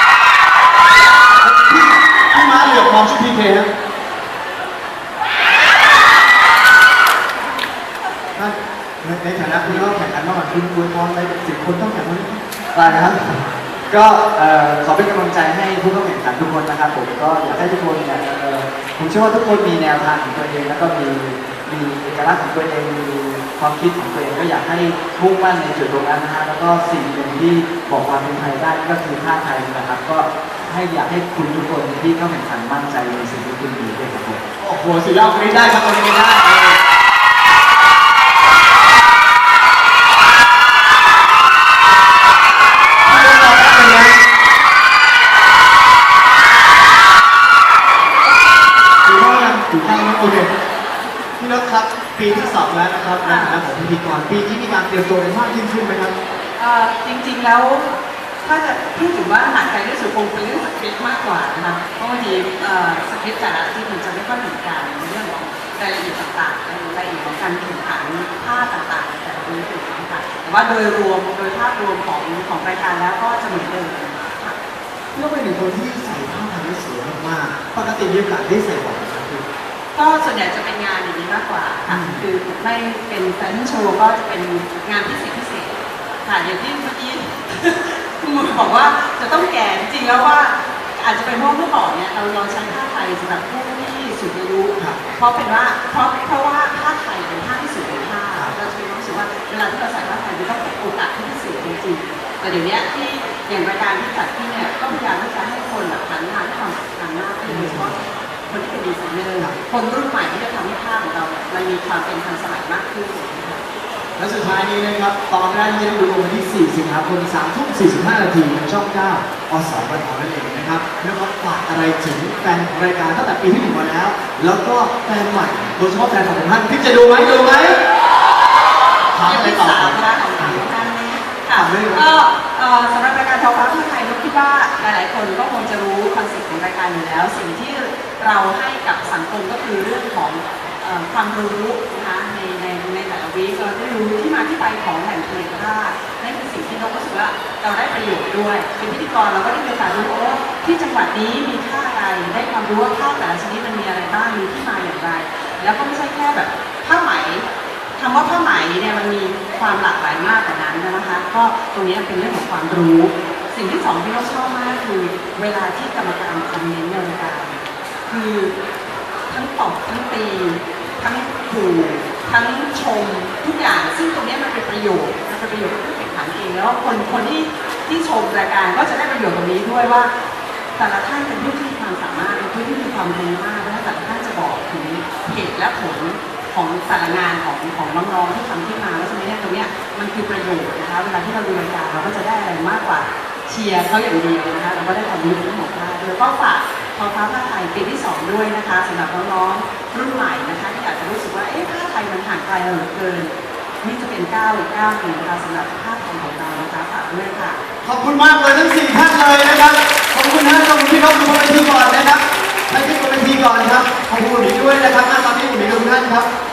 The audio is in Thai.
พี่พี่ม้าเหลือบมองชุดพีเคครับท่นในในฐานะคุณเข้าแข่งขันมาก่อนคุณอวยพรอะไรสิบคนต้องแข่งวันนี้ได้นะครับ ก็เอ่อขอเป็นกำลังใจให้ผู้เข้าแข่งขันทุกคนนะครับผมก็อยากให้ทุกคนเนี่ยเอ่อผมเชื่อว่าทุกคนมีแนวทางของตัวเองแล้วก็มี มีเอกลักษณ์ของตัวเองมีความคิดของตัวเองก็อยากให้มุ่งมั่นในจุดตรงนั้นนะฮะแล้วก็สิ่งหนึ่งที่บอกความเป็นไทยได้ก็คือท่าไทยนะครับ ก็ให้อยากให้คุณทุกคนที่เข้าแข่งขันมั่นใจในสิ่งที่คุณมีด้วยครับผมโอ้โหสุดยอดคนนี้ได้ครับคนนี้ได้พี่นกรอแป๊บนึงนะถือว่ายังถือข้างนะโอเคพี่นกครับ ปีที่สองแล้วนะครับในฐานะของพิธีกรปีนี้มีการเตรียมตัวกันมากยิ่งขึ้นไหมครับ เอ่อจ ริง ๆ แล้ว ถ้าจะพูดถึงว่าหนักใจที่สุดคงเป็นเรื่องสคริปต์มากกว่านะคะเพราะบางทีเอ่อสคริปต์แต่ละที่มันจะไม่ค่อยเหมือนกันในเรื่องของรายละเอียดต่างๆรายละเอียดของการแข่งขันท่าต่างๆแต่ละพื้นที่ต่างๆแต่ว่าโดยรวมโดยภาพรวมของของรายการแล้วก็จะเหมือนเดิมค่ะพี่นกเป็นหนึ่งคนที่ใส่ผ้าไทยได้สวยมากๆปกติมีโอกาสได้ใส่บ่อยไหมครับพี่ก็ส่วนใหญ่จะเป็นงานอย่างนี้มากกว่าค่ะอืมคือไม่เป็นแฟชั่นโชว์ก็จะเป็นงานพิเศษพิเศษค่ะอย่างที่เมื่อกี้ คุณหมอบอกว่าจะต้องแก่จริงๆแล้วว่าอาจจะเป็นเพราะเมื่อก่อนเนี่ยเราเราใช้ผ้าไทยสำหรับผู้ที่สูงอายุครับเพราะเป็นว่าเพราะเพราะว่าผ้าไทยเป็นผ้าที่สูงเป็นผ้าครับเราจะมีความรู้สึกว่าเวลาที่เราใส่ผ้าไทยมันต้องโอกาสที่พิเศษจริงๆแต่เดี๋ยวนี้ที่อย่างรายการที่จัดที่เนี่ยก็พยายามที่จะให้คนแบบหันมาให้ความสำคัญมากขึ้นโดยเฉพาะคนที่เป็นดีไซเนอร์คนรุ่นใหม่ที่จะทำให้ภาพของเราเนี่ยมันมีความเป็นทันสมัยมากขึ้น และสุดท้ายนี้นะครับ ตอนแรกที่จะได้ดูวันที่ 4 สิงหาคม3ทุ่ม45 นาทีทางช่อง 9 อสมทนั่นเองนะครับเรื่องว่าฝากอะไรถึงแฟนของรายการตั้งแต่ปีที่หนึ่งมาแล้ว แล้วก็แฟนใหม่โดยเฉพาะแฟนของท่านที่จะดูไหมดูไหมถามยังอะไรที่ต่อสามครับนะของทางท่านนี้ค่ะก็เอ่อสำหรับรายการทอฟ้าทั่วไทยนุกคิดว่าหลายๆ คนก็คงจะรู้คอนเซ็ปต์ของรายการอยู่แล้ว สิ่งที่เราให้กับสังคมก็คือเรื่องของเอ่อ ความรู้นะคะในในในแต่ละวีคเราได้รู้ที่มาที่ไปของแหล่งผลิตค่านั่นคือสิ่งที่เราก็รู้สึกว่าเราได้ประโยชน์ด้วยเป็นพิธีกรเราก็ได้มีโอกาสรู้ว่าที่จังหวัดนี้มีค่าอะไรได้ความรู้ว่าผ้าแต่ละชนิดมันมีอะไรบ้างมีที่มาอย่างไร แล้วก็ไม่ใช่แค่แบบผ้าไหมคำว่าผ้าไหมเนี่ยมันมีความหลากหลายมากกว่านั้นนะคะก็ตรงนี้เป็นเรื่องของความรู้ สิ่งที่สองที่เราชอบมากคือเวลาที่กรรมการคอมเมนต์ในรายการคือทั้งตอบทั้งตี ทั้งขู่ทั้งชมทุกอย่าง ซึ่งตรงนี้มันเป็นประโยชน์มันเป็นประโยชน์กับผู้แข่งขันเองแล้วคนคนที่ที่ชมรายการก็จะได้ประโยชน์ตรงนี้ด้วยว่า แต่ละท่านเป็นผู้ที่มีความสามารถเป็นผู้ที่มีความรู้มากและแต่ละท่านจะบอกถึงเหตุและผลของแต่ละงานของของน้องๆที่ทำที่มาแล้วฉะนั้นเนี่ยตรงเนี้ยมันคือประโยชน์นะคะเวลาที่เราดูรายการเราก็จะได้อะไรมากกว่าเชียร์เขาอย่างเดียวนะคะเราก็ได้ความรู้เรื่องของผ้าด้วยก็ฝาก ทอฟ้าผ้าไทยปีที่สองด้วยนะคะสำหรับน้องๆรุ่นใหม่นะคะที่อาจจะรู้สึกว่าเอ๊ะผ้าไทยมันห่างไกลเหลือเกินนี่จะเป็นก้าวอีกก้าวหนึ่งนะคะสำหรับผ้าไทยของเรานะคะฝากด้วยค่ะขอบคุณมากเลยทั้งสี่ท่านเลยนะครับขอบคุณท่านขอบคุณพี่น้องคุณบนทีก่อนนะครับให้ขึ้นบนทีก่อนนะครับขอบคุณคุณหมีด้วยนะครับตอนนี้หมีกับทุกท่านครับ